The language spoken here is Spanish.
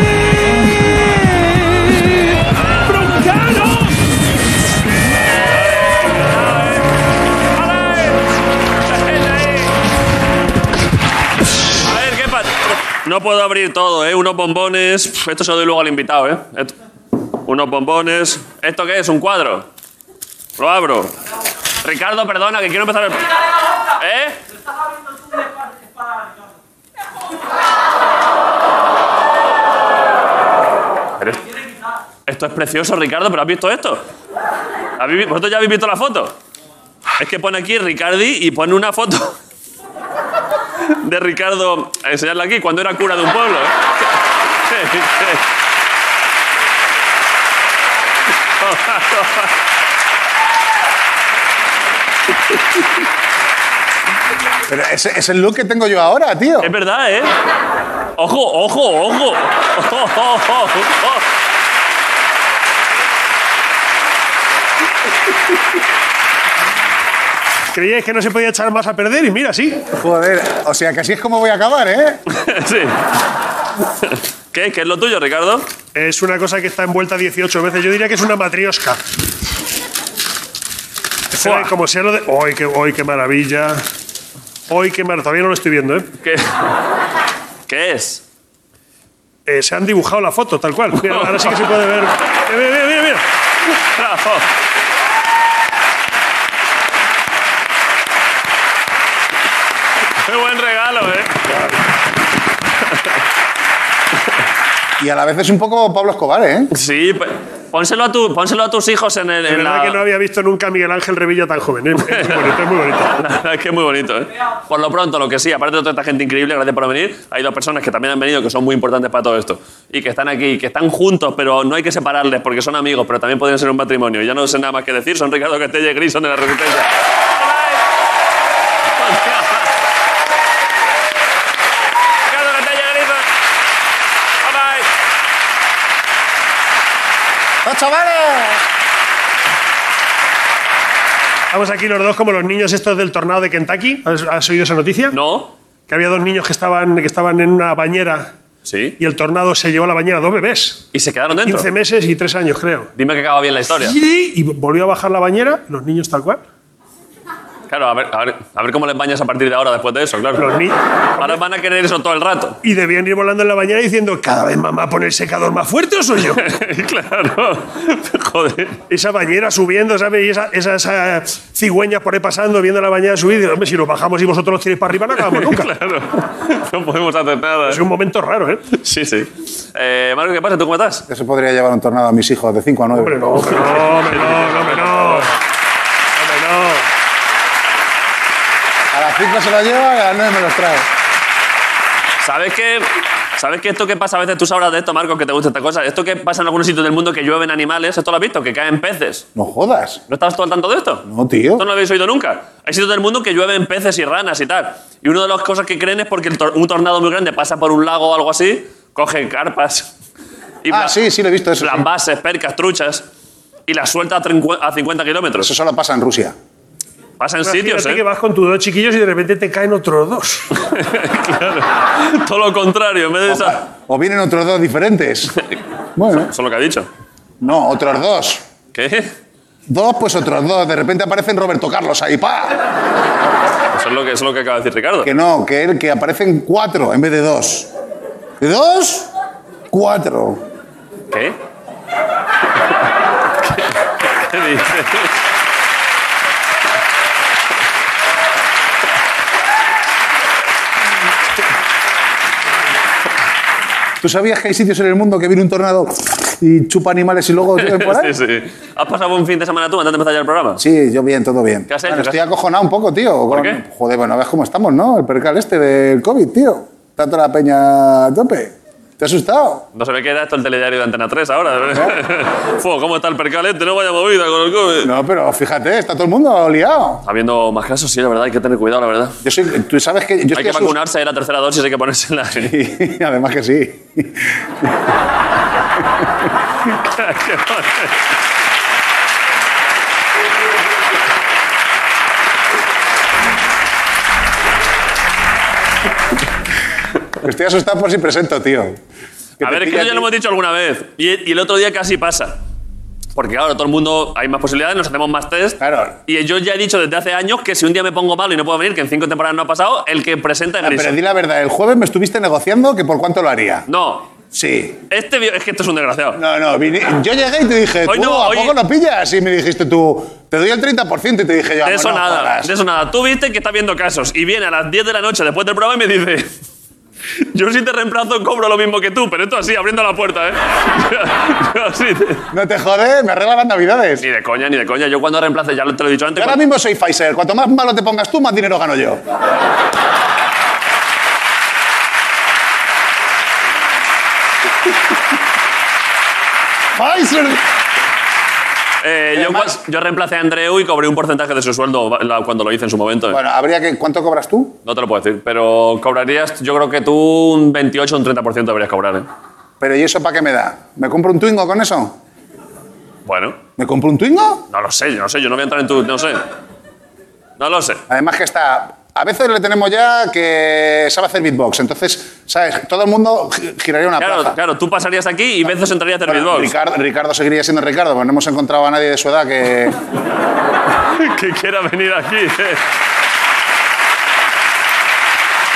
No puedo abrir todo, ¿eh? Unos bombones. Pf, Esto se lo doy luego al invitado, ¿eh? Esto- Unos bombones. ¿Esto qué es? ¿Un cuadro? Lo abro. Ricardo, perdona, que quiero empezar el... ¿Eh? Pero- Esto es precioso, Ricardo, pero ¿has visto esto? ¿Habéis vi- ¿Vosotros ya habéis visto la foto? Es que pone aquí Ricardi y pone una foto de Ricardo, a enseñarla aquí, cuando era cura de un pueblo. ¿eh? Pero ese es el look que tengo yo ahora, tío. Es verdad, ¿eh? Ojo, ojo, ojo. Ojo, ojo, ojo. Creíais que no se podía echar más a perder y mira, sí. Joder, o sea que así es como voy a acabar, ¿eh? Sí. ¿Qué, ¿Qué es lo tuyo, Ricardo? Es una cosa que está envuelta 18 veces. Yo diría que es una matriosca. Espera, Fua. Como sea lo de. ¡Ay, qué, ay, qué maravilla! ¡Ay, qué maravilla! Todavía no lo estoy viendo, ¿eh? ¿Qué, ¿Qué es? Eh, Se han dibujado la foto, tal cual. Mira, ahora sí que se puede ver. Eh, Mira, mira, mira. mira. Bravo. Qué buen regalo, ¿eh? Y a la vez es un poco Pablo Escobar, ¿eh? Sí, p- pónselo a, tu, pónselo a tus hijos en, el, De en verdad la... que no había visto nunca a Miguel Ángel Revilla tan joven. ¿eh? Es muy bonito, es muy bonito. La verdad es que es muy bonito, ¿eh? Por lo pronto, lo que sí, aparte de toda esta gente increíble, gracias por venir, hay dos personas que también han venido que son muy importantes para todo esto. Y que están aquí, que están juntos, pero no hay que separarles porque son amigos, pero también podrían ser un matrimonio. Ya no sé nada más que decir, son Ricardo Castella y Grison de la Resistencia. Ricardo Castella y Grison. Bye, bye. ¡No, chavales! Estamos aquí los dos como los niños estos del tornado de Kentucky. ¿Has, has oído esa noticia? No, Que había dos niños que estaban, que estaban en una bañera sí. y el tornado se llevó a la bañera dos bebés. Y se quedaron dentro. 15 meses y 3 años, creo. Dime que acaba bien la historia. Y y volvió a bajar la bañera, los niños tal cual. Claro, a ver, a ver, a ver cómo les bañas a partir de ahora después de eso, claro. Los ni- Ahora van a querer eso todo el rato. Y debían ir volando en la bañera diciendo, cada vez mamá pone el secador más fuerte o soy yo. claro. Joder. esa bañera subiendo, ¿sabes? Y esa- esas eh, cigüeñas por ahí pasando, viendo la bañera subir. Digo, hombre, si nos bajamos y vosotros los tiréis para arriba, no acabamos nunca. Claro. No podemos hacer nada. Es un momento raro, ¿eh? Sí, sí. Eh, Marco, ¿qué pasa? ¿Tú cómo estás? Eso podría llevar un tornado a mis hijos de 5 a 9. Hombre, no, hombre, no, hombre, no, no, hombre, no. Hombre, no. A las 5 se lo lleva y a las 9 me los trae. ¿Sabes que, ¿Sabes que esto que pasa a veces? Tú sabrás de esto, Marco, que te gusta esta cosa. Esto que pasa en algunos sitios del mundo que llueven animales, ¿esto lo has visto? Que caen peces. No jodas. ¿No estabas tú al tanto de esto? No, tío. Esto no lo habéis oído nunca. Hay sitios del mundo que llueven peces y ranas y tal. Y una de las cosas que creen es porque el tor- un tornado muy grande pasa por un lago o algo así, coge carpas. Y Ah, pla- sí, sí, lo he visto. Eso, sí. las bases, percas, truchas, y las suelta a, trincu- a 50 Eso kilómetros. solo pasa en Rusia. Pasa en Imagínate sitios, que ¿eh? vas con tus dos chiquillos y de repente te caen otros dos. Claro. Todo lo contrario, en vez de esa... O vienen otros dos diferentes. Bueno, Eso es lo que ha dicho. no, otros dos. ¿Qué? Eso Dos, pues otros dos. De repente aparecen Roberto Carlos ahí, pa. es lo que, eso es lo que acaba de decir Ricardo. Que no, que, él- que aparecen cuatro en vez de dos. ¿De dos? Cuatro. ¿Qué? ¿Qué dices? ¿Tú sabías que hay sitios en el mundo que viene un tornado y chupa animales y luego llueven por ahí? Sí, sí. ¿Has pasado un fin de semana tú antes de empezar ya el programa? Sí, yo bien, todo bien. ¿Qué has hecho? Bueno, ¿Qué estoy has- acojonado un poco, tío. con- qué? Joder, bueno, ves cómo estamos, ¿no? El percal este del COVID, tío. Está toda la peña a tope. ¿Te has asustado? No se ve que era esto el telediario de Antena 3 ahora. Fue, ¿cómo está el percalente? No vaya movida con el COVID. No, pero fíjate, está todo el mundo liado. Habiendo más casos, sí, la verdad, hay que tener cuidado, la verdad. Yo soy, tú sabes que yo Hay estoy que asus- vacunarse, hay la tercera dosis, hay que ponerse la... Y además que sí. Estoy asustado por si presento, tío. Que A te ver, es que eso ya pilla a lo ti. hemos dicho alguna vez. Y, y el otro día casi pasa. Porque claro, todo el mundo hay más posibilidades, nos hacemos más test. Claro. Y yo ya he dicho desde hace años que si un día me pongo malo y no puedo venir, que en cinco temporadas no ha pasado, el que presenta es Ah, Griso. Pero di la verdad, el jueves me estuviste negociando que por cuánto lo haría. No, Sí. este vi- es que esto es un desgraciado. No, no, vine- yo llegué y te dije, Hoy tú, no, ¿a hoy- poco lo pillas? Y me dijiste tú, te doy el 30% y te dije yo, De "Vamos, eso no nada, jodas". de eso nada. Tú viste que está viendo casos y viene a las 10 de la noche después del programa y me dice, yo si te reemplazo cobro lo mismo que tú, pero esto así, abriendo la puerta, ¿eh? Yo así te- No te jode, me arreglan las navidades. Ni de coña, ni de coña. Yo cuando reemplace, ya lo- te lo he dicho antes, Yo ahora mismo soy Pfizer. Cuanto más malo te pongas tú, más dinero gano yo. Pfizer. eh, yo, Además- cua- yo reemplacé a Andreu y cobré un porcentaje de su sueldo la- cuando lo hice en su momento. ¿eh? Bueno, habría que. ¿Cuánto cobras tú? No te lo puedo decir, pero cobrarías, yo creo que tú un 28 o un 30% deberías cobrar. ¿eh? Pero ¿y eso para qué me da? ¿Me compro un Twingo con eso? Bueno, ¿Me compro un Twingo? no lo sé, yo no sé, yo no voy a entrar en tu... No sé. No lo sé. Además que está. A veces le tenemos ya que sabe hacer beatbox. Entonces, ¿sabes? Todo el mundo gi- giraría una Claro, plaza. claro, tú pasarías aquí y veces entrarías en Bueno, beatbox. Ricardo, Ricardo seguiría siendo Ricardo, porque no hemos encontrado a nadie de su edad que. que quiera venir aquí. eh.